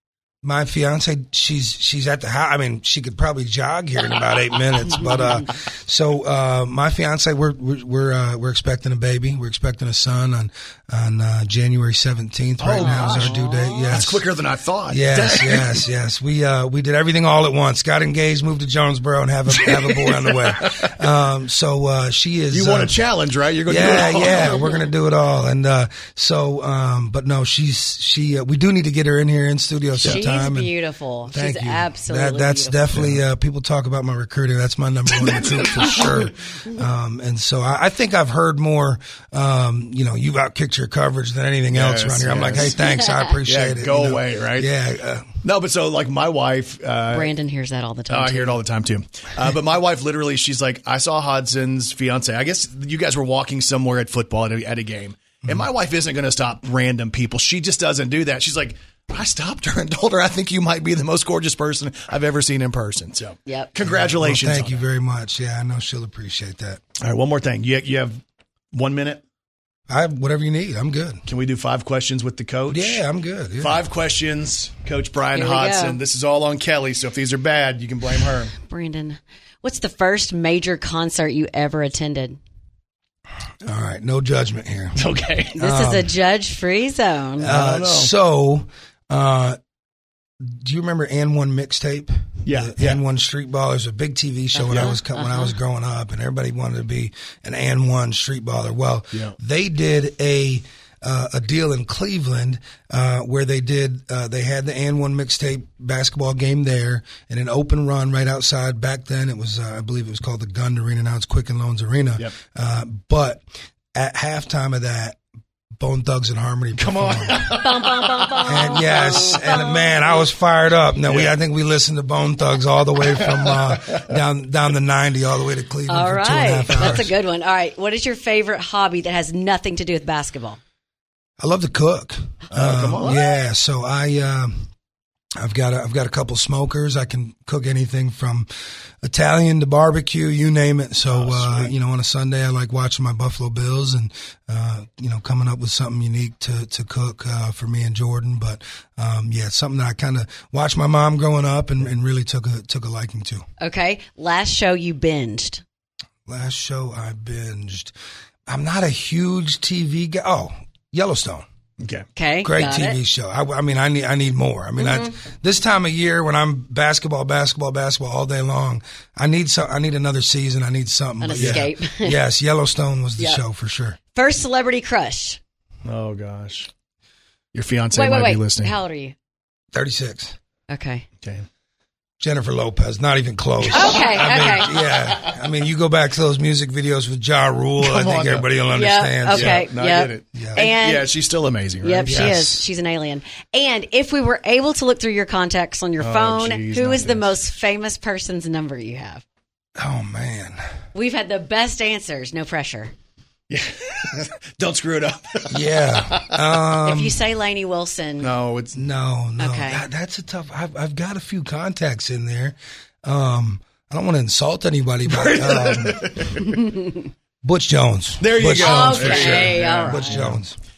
My fiance, she's she's at the house. I mean, she could probably jog here in about eight minutes. But uh, so uh, my fiance, we're we're we're, uh, we're expecting a baby. We're expecting a son on on uh, January seventeenth. Right Oh, now is our due date. Yes, That's quicker than I thought. Yes, yes, yes. We uh, we did everything all at once. Got engaged, moved to Jonesboro, and have a have a boy on the way. Um, so uh, she is. You want uh, a challenge, right? You're going to yeah, do it all. yeah. We're gonna do it all, and uh, so, um, but no, she's she. Uh, we do need to get her in here in studio She's sometime. and- beautiful. Thank She's you. absolutely That, that's beautiful. definitely uh, people talk about my recruiting. That's my number one recruit for sure. Um, and so I, I think I've heard more. Um, you know, you've outkicked your coverage than anything else around here. I'm like, hey, thanks, I appreciate Yeah, it. Go you know. away, right? Yeah. Uh, no, but so like my wife, uh, Brandon hears that all the Oh, time. I hear it all the time too. Uh, but my wife literally, she's like, I saw Hodgson's fiance. I guess you guys were walking somewhere at football at a, at a game. And my wife isn't going to stop random people. She just doesn't do that. She's like, I stopped her and told her, I think you might be the most gorgeous person I've ever seen in person. So, Yep. congratulations. Well, thank you that. very much. Yeah, I know she'll appreciate that. All right, one more thing. You, you have one minute? I have whatever you need. I'm good. Can we do five questions with the coach? Yeah, I'm good. Yeah. Five questions, Coach Bryan Here Hodgson. go. This is all on Kelly, so if these are bad, you can blame her. Brandon, what's the first major concert you ever attended? All right, no judgment here. Okay. This is a judge-free zone. Uh, so, uh, do you remember AND1 mixtape? Yeah, the AND1 Street Ballers, a big TV show when I was co- when I was growing up, and everybody wanted to be an AND1 Street Baller. Well, Yeah. they did a. Uh, a deal in Cleveland uh, where they did uh, they had the AND1 mixtape basketball game there and an open run right outside. Back then it was uh, I believe it was called the Gund Arena. Now it's Quicken Loans Arena. Yep. Uh, but at halftime of that, Bone Thugs-n-Harmony. Come on. And yes, and man, I was fired up. Now we, I think we listened to Bone Thugs all the way from uh, down down the ninety, all the way to Cleveland All for two and a right. half hours. That's a good one. All right. What is your favorite hobby that has nothing to do with basketball? I love to cook. Oh, come Um, on. Yeah, so I um, I've got a, I've got a couple smokers. I can cook anything from Italian to barbecue, you name it. So Oh, uh, you know, on a Sunday, I like watching my Buffalo Bills and uh, you know coming up with something unique to to cook uh, for me and Jordan. But um, yeah, it's something that I kind of watched my mom growing up and, and really took a took a liking to. Okay. Last show you binged. Last show I binged. I'm not a huge TV guy. Oh, Yellowstone. Okay. Okay. Great got TV it. show. I, I mean, I need I need more. I mean, I, mm-hmm. this time of year when I'm basketball, basketball, basketball all day long, I need some. I need another season. I need something. An But yeah. escape. yes, Yellowstone was the Yep. show for sure. First celebrity crush. Oh, gosh. Your fiance wait, might wait, wait. be listening. How old are you? Thirty six. Okay. Okay. Jennifer Lopez, not even close. Okay, I mean, okay. Yeah, I mean, you go back to those music videos with Ja Rule. I think on now. everybody will Yep, understand. okay. No, I get it. Yeah. And yeah, she's still amazing, right? Yep, she Yes. is. She's an alien. And if we were able to look through your contacts on your Oh, phone, geez, who not the this. most famous person's number you have? Oh man. We've had the best answers. No pressure. Don't screw it up. Yeah. Um, if you say Lainey Wilson, no, it's No, no, Okay. that, that's a tough. I've, I've got a few contacts in there. Um, I don't want to insult anybody, but um, Butch Jones. There you Butch go. Jones for Okay, sure. all right. Butch Jones.